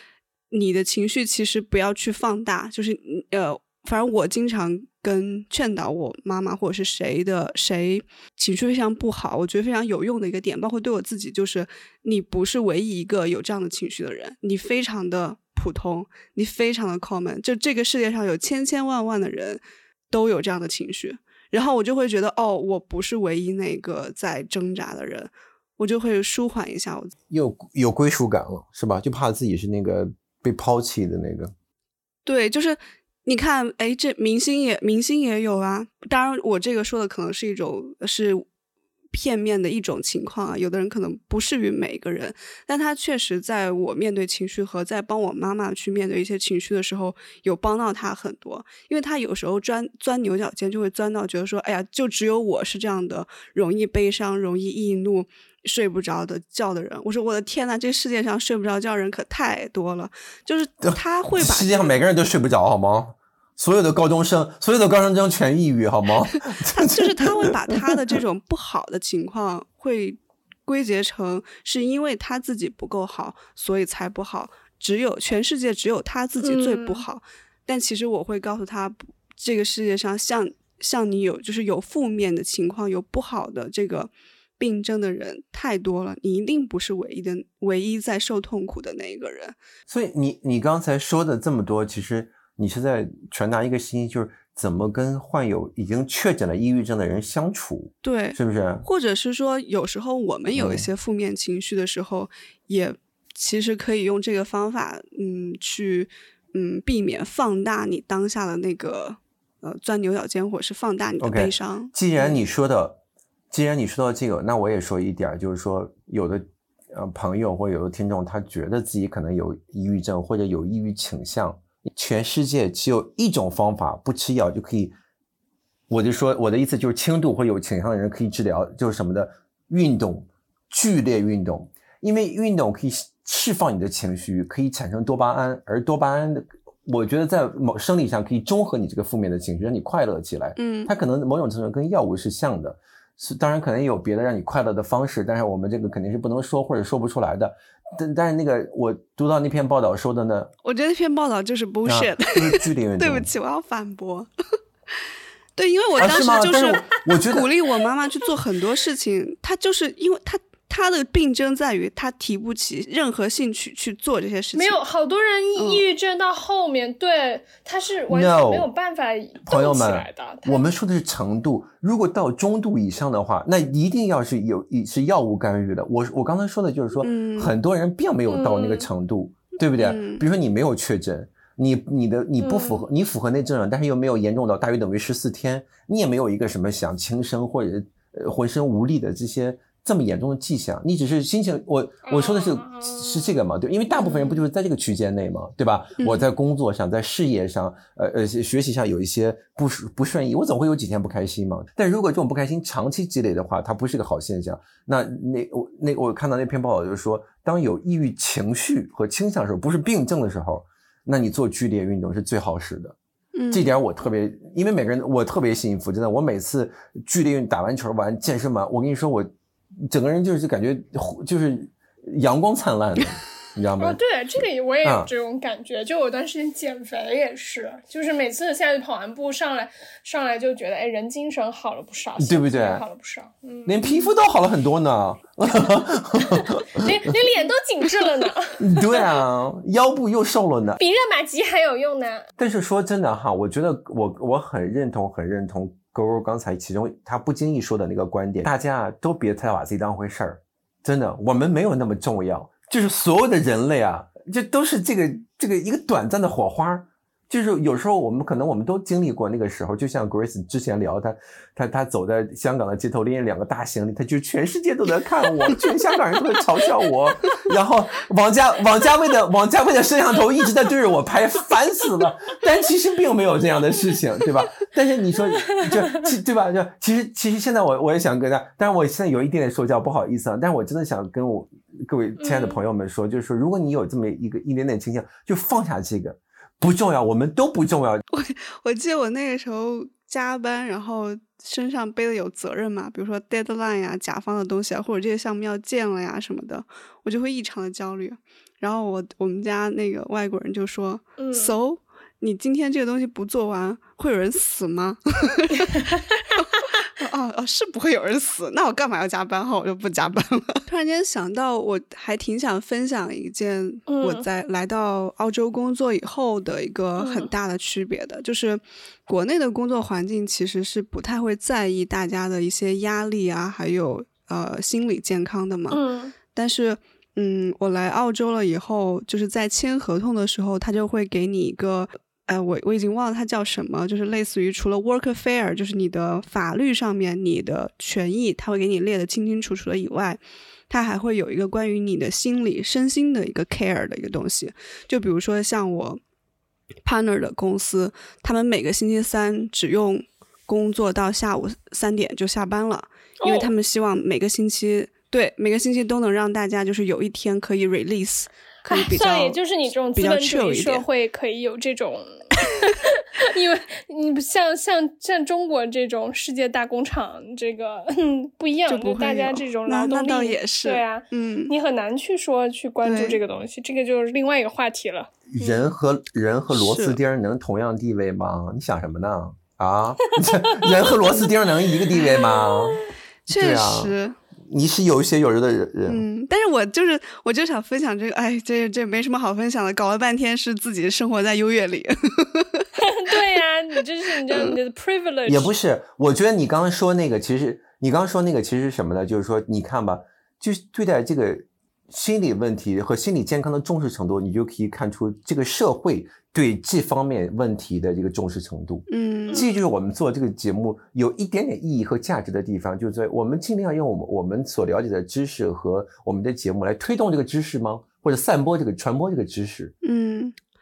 你的情绪其实不要去放大。就是呃，反正我经常跟劝导我妈妈或者是谁的谁情绪非常不好，我觉得非常有用的一个点，包括对我自己，就是你不是唯一一个有这样的情绪的人，你非常的普通，你非常的 common，就这个世界上有千千万万的人都有这样的情绪。然后我就会觉得，哦，我不是唯一那个在挣扎的人，我就会舒缓一下。我有有归属感了，是吧？就怕自己是那个被抛弃的那个。对，就是你看，哎，这明星也明星也有啊。当然，我这个说的可能是一种是。片面的一种情况啊，有的人可能不适于每一个人，但他确实在我面对情绪和在帮我妈妈去面对一些情绪的时候，有帮到他很多。因为他有时候钻钻牛角尖，就会钻到觉得说，哎呀，就只有我是这样的，容易悲伤、容易易怒、睡不着的觉的人。我说我的天呐，这世界上睡不着觉人可太多了，就是他会把世界上每个人都睡不着，好吗？所有的高中生，所有的高中生全抑郁，好吗？就是他会把他的这种不好的情况会归结成是因为他自己不够好，所以才不好。只有全世界只有他自己最不好。但其实我会告诉他，这个世界上像像你有就是有负面的情况，有不好的这个病症的人太多了，你一定不是唯一的，唯一在受痛苦的那一个人。所以你你刚才说的这么多，其实。你是在传达一个信息，就是怎么跟患有已经确诊了抑郁症的人相处，对，是不是？或者是说，有时候我们有一些负面情绪的时候，也其实可以用这个方法，嗯，去嗯避免放大你当下的那个呃钻牛角尖，或者是放大你的悲伤。既然你说的，既然你说到这个，那我也说一点，就是说有的呃朋友或有的听众，他觉得自己可能有抑郁症或者有抑郁倾向。全世界只有一种方法，不吃药就可以。我就说，我的意思就是，轻度或有倾向的人可以治疗，就是什么的运动，剧烈运动，因为运动可以释放你的情绪，可以产生多巴胺，而多巴胺的，我觉得在某生理上可以中和你这个负面的情绪，让你快乐起来。嗯，它可能某种程度跟药物是像的，是当然可能也有别的让你快乐的方式，但是我们这个肯定是不能说或者说不出来的。但但是那个我读到那篇报道说的呢，我觉得那篇报道就是 bullshit，就是剧烈运动。对不起，我要反驳。对，因为我当时就是我觉得鼓励我妈妈去做很多事情，她就是因为她。他的病症在于他提不起任何兴趣去做这些事情。没有，好多人抑郁症到后面，对他是完全没有办法朋友们，我们说的是程度，如果到中度以上的话，那一定要是有是药物干预的。我我刚才说的就是说，很多人并没有到那个程度，对不对？比如说你没有确诊，你你的你不符合，你符合那症状，但是又没有严重到大于等于十四天，你也没有一个什么想轻生或者呃浑身无力的这些。这么严重的迹象，你只是心情，我我说的是是这个嘛？对，因为大部分人不就是在这个区间内嘛，对吧？我在工作上，在事业上，呃呃，学习上有一些不不顺意，我总会有几天不开心嘛。但如果这种不开心长期积累的话，它不是个好现象。那那我那我看到那篇报道就是说，当有抑郁情绪和倾向的时候，不是病症的时候，那你做剧烈运动是最好使的。嗯，这点我特别，因为每个人我特别幸福，真的，我每次剧烈运打完球完健身完，我跟你说我。整个人就是感觉就是阳光灿烂的，你知道吗？哦，对，这个我也有这种感觉。就我段时间减肥也是，就是每次下去跑完步上来，上来就觉得哎，人精神好了不少，对不对？好了不少，嗯，连皮肤都好了很多呢，连连脸都紧致了呢。对啊，腰部又瘦了呢，比热玛吉还有用呢。但是说真的哈，我觉得我我很认同，很认同。勾勾刚才其中他不经意说的那个观点，大家都别太把自己当回事儿，真的，我们没有那么重要，就是所有的人类啊，就都是这个这个一个短暂的火花。就是有时候我们可能我们都经历过那个时候，就像 Grace 之前聊，他他他走在香港的街头拎着两个大行李，他就全世界都在看我，全香港人都在嘲笑我。然后王家王家卫的王家卫的摄像头一直在对着我拍，烦死了。但其实并没有这样的事情，对吧？但是你说就其对吧？就其实其实现在我我也想跟他，但是我现在有一点点说教，不好意思啊。但是我真的想跟我各位亲爱的朋友们说，就是说，如果你有这么一个一点点倾向，就放下这个。不重要，我们都不重要。我我记得我那个时候加班，然后身上背的有责任嘛，比如说 deadline 呀、甲方的东西啊，或者这些项目要建了呀什么的，我就会异常的焦虑。然后我我们家那个外国人就说、嗯 s o 你今天这个东西不做完，会有人死吗？哦哦，是不会有人死，那我干嘛要加班？哈，我就不加班了。突然间想到，我还挺想分享一件我嗯在来到澳洲工作以后的一个很嗯大的区别的，就是国内的工作环境其实是不太会在意大家的一些压力啊，还有呃心理健康的嘛。嗯但是，嗯，我来澳洲了以后，就是在签合同的时候，他就会给你一个，呃，我我已经忘了它叫什么，就是类似于除了 work affair，就是你的法律上面你的权益，他会给你列得清清楚楚的以外，它还会有一个关于你的心理、身心的一个 care 的一个东西。就比如说像我 partner 的公司，他们每个星期三只用工作到下午三点就下班了，因为他哦们希望每个星期。对，每个星期都能让大家就是有一天可以 release，可以比较，哎算了，也就是你这种资本主义社。会可以有这种，因为你不像像像中国这种世界大工厂，这个不一样，就不大家这种劳动力，倒也是对啊，嗯，你很难去说去关注这个东西，这个就是另外一个话题了。人和人和螺丝钉能同样地位吗？你想什么呢？啊，人和螺丝钉能一个地位吗？确对啊实，你是有血有肉的人，嗯，但是我就是我就想分享这个，哎，这这没什么好分享的，搞了半天是自己生活在优越里，对呀、你这是你这你的 privilege，也不是。我觉得你刚刚说那个，其实你刚刚说那个其实是什么呢？就是说，你看吧，就是对待这个心理问题和心理健康的重视程度，你就可以看出这个社会对这方面问题的这个重视程度。嗯这就是我们做这个节目有一点点意义和价值的地方，就是在我们尽量用我们我们所了解的知识和我们的节目来推动这个知识吗？或者散播这个传播这个知识，嗯，